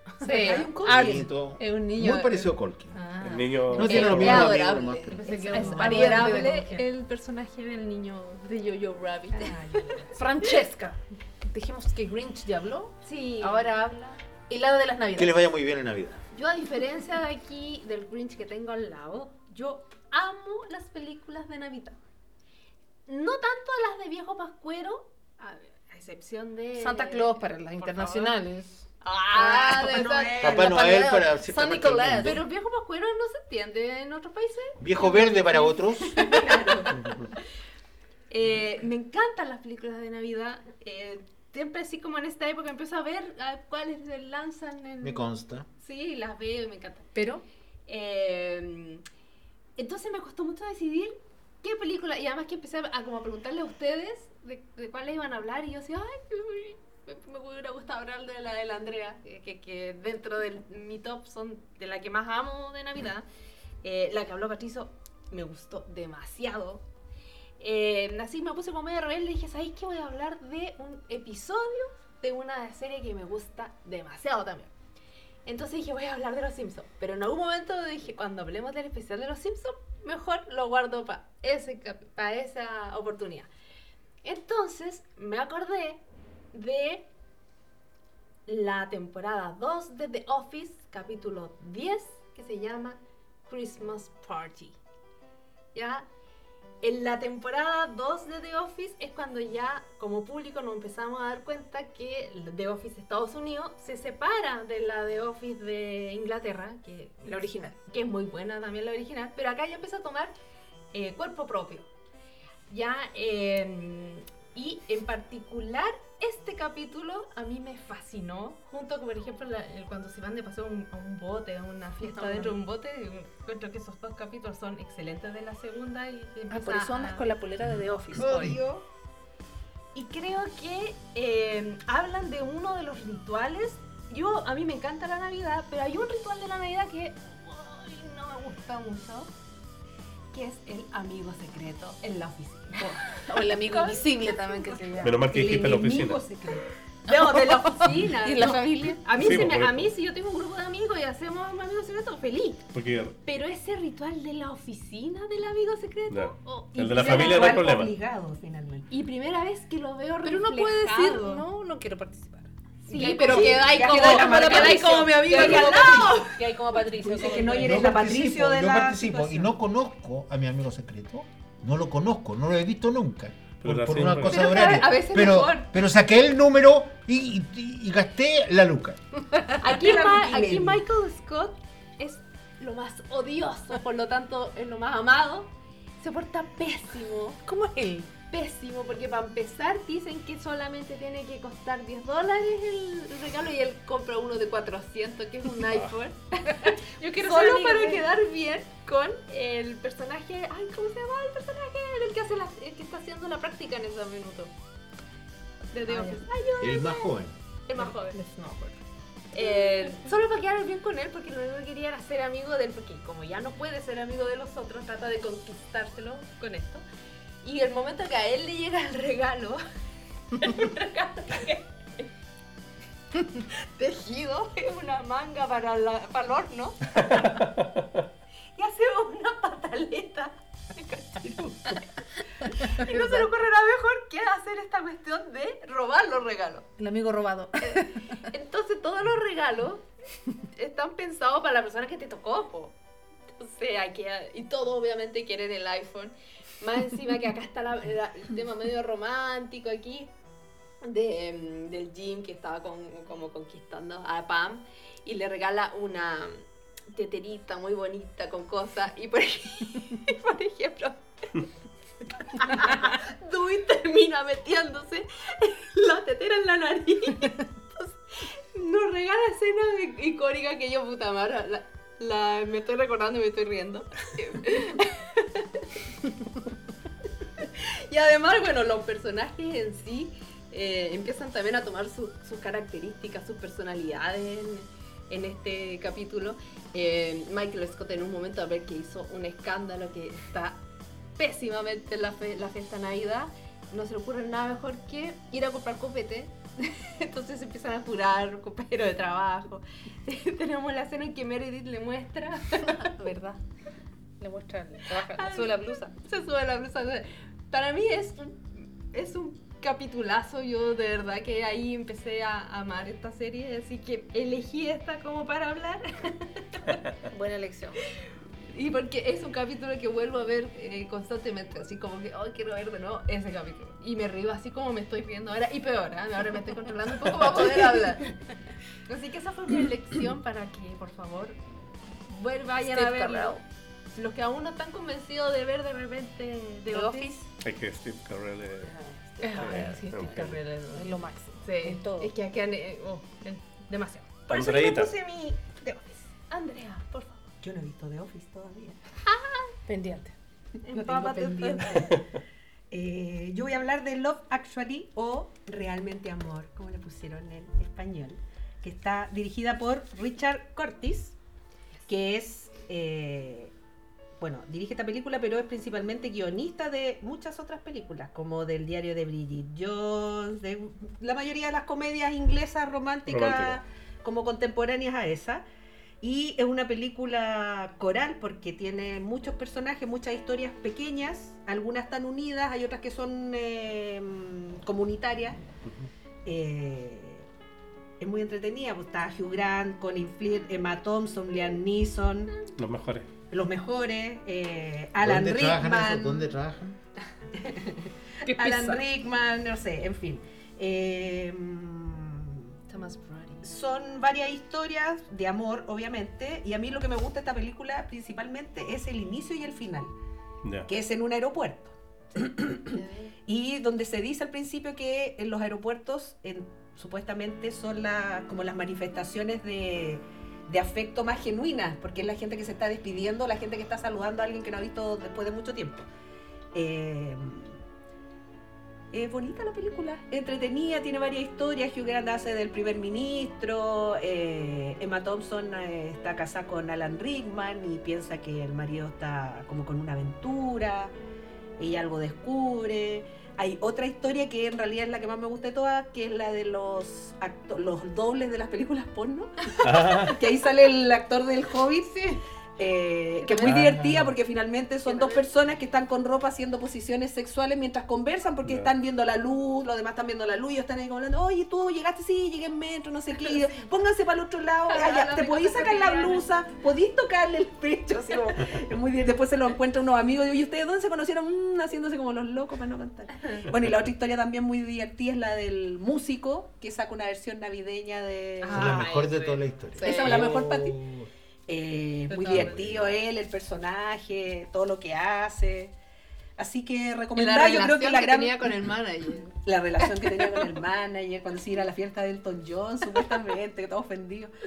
Sí, Hay un cómic. Ah, Nieto, Es un niño. Muy parecido a Colkin. Ah. El niño. No Es tiene los mismos adorable. amigos, nomás, pero- Pensé Es, que es un- adorable mujer. el personaje del niño de Yo-Yo Rabbit. Francesca. Dijimos que Grinch ya habló. Sí. Ahora habla. El lado de las navidades. Que les vaya muy bien en Navidad. Yo a diferencia de aquí, del Grinch que tengo al lado, yo amo las películas de Navidad. No tanto las de viejo pascuero, a, a excepción de... Santa Claus para las Por internacionales. Ah, Eh, Papá de esa- Noel. Papá Noel para cierta San parte del Nicolás. mundo. Pero viejo pascuero no se entiende en otros países. Viejo verde para otros. Eh, me encantan las películas de Navidad. eh, siempre así como en esta época empiezo a ver a cuáles se lanzan en... Me consta. Sí, las veo y me encantan. Pero Eh, entonces me costó mucho decidir qué película, y además que empecé a, a como a preguntarle a ustedes de, de cuáles iban a hablar, y yo decía, ay, me, me hubiera gustado hablar de la de la Andrea, eh, que, que- que dentro de mi top son de la que más amo de Navidad. Eh, la que habló Patricio me gustó demasiado. Eh, así me puse como medio rebelde y dije, ¿sabéis qué? Voy a hablar de un episodio de una serie que me gusta demasiado también. Entonces dije, voy a hablar de los Simpsons. Pero en algún momento dije, cuando hablemos del especial de los Simpsons, mejor lo guardo para esa oportunidad. Entonces me acordé de la temporada 2 de The Office, capítulo 10, que se llama Christmas Party. ¿Ya? En la temporada 2 de The Office es cuando ya como público nos empezamos a dar cuenta que The Office de Estados Unidos se separa de la The Office de Inglaterra, que, la original. que es muy buena también la original, pero acá ya empieza a tomar eh, cuerpo propio. Ya eh, Y en particular, este capítulo a mí me fascinó. Junto con, por ejemplo, la- el- cuando se van de paseo a un, a un bote, a una fiesta dentro de un bote, encuentro que esos dos capítulos son excelentes de la segunda. Y que Ah, empieza por eso andas a- con la polera de The Office hoy. y creo que eh, hablan de uno de los rituales. Yo, a mí me encanta la Navidad, pero hay un ritual de la Navidad que uy, no me gusta mucho, que es el amigo secreto en la oficina. O el amigo invisible también que se llama. Menos mal que dijiste la oficina. No, de la oficina. Y la no. familia. A mí, Sí, si me- porque- a mí, si yo tengo un grupo de amigos y hacemos un amigo secreto, feliz. Porque Pero ese ritual de la oficina del amigo secreto. Ya. oh, y el de la primera- familia no hay problema. obligado finalmente. Y primera vez que lo veo Pero uno puede decir, reflejado. no, no quiero participar. Sí, pero quedáis como, quedáis como quedáis como mi amigo. Quedáis al como lado. Quedáis como Patricio. Dices como que no el- eres Yo la participo, Patricio de yo la participo y situación. no conozco a mi amigo secreto. No lo conozco, no lo he visto nunca. Pero Por, por así una no- cosa Pero de horario. a veces pero, mejor. pero saqué el número y, y- y gasté la luca. Aquí, Era Ma- Mickey aquí Levy. Michael Scott es lo más odioso, por lo tanto es lo más amado. Se porta pésimo, ¿Cómo es él? pésimo, porque para empezar dicen que solamente tiene que costar 10 dólares el regalo y él compra uno de 400, que es un iPhone. Yo quiero ser Solo amiga de para él. quedar bien con el personaje, ay, ¿cómo se llama el personaje? El que, hace la- el que está haciendo la práctica en esos minutos. De The Ah, Office. El más joven. El más joven. El snowboard. Eh, solo para quedar bien con él, porque lo único que quería era ser amigo de él, porque como ya no puede ser amigo de los otros, trata de conquistárselo con esto. Y el momento que a él le llega el regalo, un regalo que- tejido, es una manga para, la, para el horno, y hace una pataleta. de cachiruco. Y no se le ocurre nada mejor que hacer esta cuestión de robar los regalos. El amigo robado. Entonces todos los regalos están pensados para la persona que te tocó, po. Entonces aquí, y todo obviamente quieren el iPhone. Más encima que acá está la- la- el tema medio romántico aquí de, em, del Jim que estaba con- como conquistando a Pam y le regala una teterita muy bonita con cosas y por, ej- por ejemplo Dewey termina metiéndose la tetera en la nariz Entonces, nos regala escenas i- icónicas que yo puta madre la, la- me estoy recordando y me estoy riendo y además bueno los personajes en sí eh, empiezan también a tomar su- sus características, sus personalidades en, en este capítulo. Eh, Michael Scott en un momento a ver que hizo un escándalo que está pésimamente en la, fe- la fiesta de Navidad. No se le ocurre nada mejor que ir a comprar copete. Entonces empiezan a jurar copero de trabajo. Tenemos la escena en que Meredith le muestra ¿Verdad? Le muestra, le trabaja, le sube la blusa. se sube la blusa. Para mí es un, es un capitulazo. Yo de verdad que ahí empecé a amar esta serie. Así que elegí esta como para hablar. Buena elección. Y porque es un capítulo que vuelvo a ver eh, constantemente. Así como que, oh, quiero ver de nuevo ese capítulo. Y me río así como me estoy riendo ahora. Y peor, ¿ah? ahora me estoy controlando un poco para poder hablar. Así que esa fue mi elección para que, por favor, vuelvan vayan a Steve verlo. Carell. Los que aún no están convencidos de ver de repente The, The Office, Office Es que Steve Carell es- Ah, sí, Ah, Steve ok. Carell es- es lo máximo. sí, En todo. Es que aquí han- eh, oh, eh, demasiado. Por eso yo me Andreita. puse mi The Office. Andrea, por favor. Yo no he visto The Office todavía. Pendiente. Lo tengo pendiente. Eh, yo voy a hablar de Love Actually o Realmente Amor, como le pusieron en español, que está dirigida por Richard Curtis, que es, eh, bueno, dirige esta película, pero es principalmente guionista de muchas otras películas, como del diario de Bridget Jones, de la mayoría de las comedias inglesas románticas, Romántica. como contemporáneas a esa. Y es una película coral porque tiene muchos personajes, muchas historias pequeñas, algunas están unidas, hay otras que son eh, comunitarias. Eh, es muy entretenida, pues está Hugh Grant, Colin Flynn, Emma Thompson, Liam Neeson, Los mejores. los mejores, eh, Alan ¿Dónde trabajan esos? Rickman. ¿Dónde trabajan? Qué Alan pesado. Rickman, no sé, en fin. Eh, Thomas Brody. son varias historias de amor, obviamente, y a mí lo que me gusta de esta película principalmente es el inicio y el final, Ya. que es en un aeropuerto. y donde se dice al principio que en los aeropuertos en- supuestamente son la- como las manifestaciones de, de afecto más genuinas, porque es la gente que se está despidiendo, la gente que está saludando a alguien que no ha visto después de mucho tiempo. Eh, es bonita la película, entretenida, tiene varias historias. Hugh Grant hace del primer ministro, eh, Emma Thompson eh, está casada con Alan Rickman y piensa que el marido está como con una aventura, ella algo descubre. Hay otra historia que en realidad es la que más me gusta de todas, que es la de los acto- los dobles de las películas porno, que ahí sale el actor del Hobbit. eh, que es muy Ah. divertida porque finalmente son dos personas que están con ropa haciendo posiciones sexuales mientras conversan porque Ya. están viendo la luz, los demás están viendo la luz y ellos están ahí como hablando, oye, tú llegaste, sí, llegué en metro, no sé qué, y pónganse para el otro lado, Ah, ah, ya, las te podís cosas sacar la cotidianas. blusa, podís tocarle el pecho, así como, es muy bien. Después se lo encuentran unos amigos, y ustedes dónde se conocieron? Mm, haciéndose como los locos para no cantar. Bueno, y la otra historia también muy divertida es la del músico que saca una versión navideña de... Es la Ay, mejor de sí. toda la historia. Sí. Esa es la mejor para ti. Eh, muy Totalmente. divertido él, el personaje, todo lo que hace. Así que Y la recomendada, yo relación creo que la gran tenía con el manager. la relación que tenía con el manager, cuando se iba a la fiesta de Elton John, supuestamente, que estaba ofendido.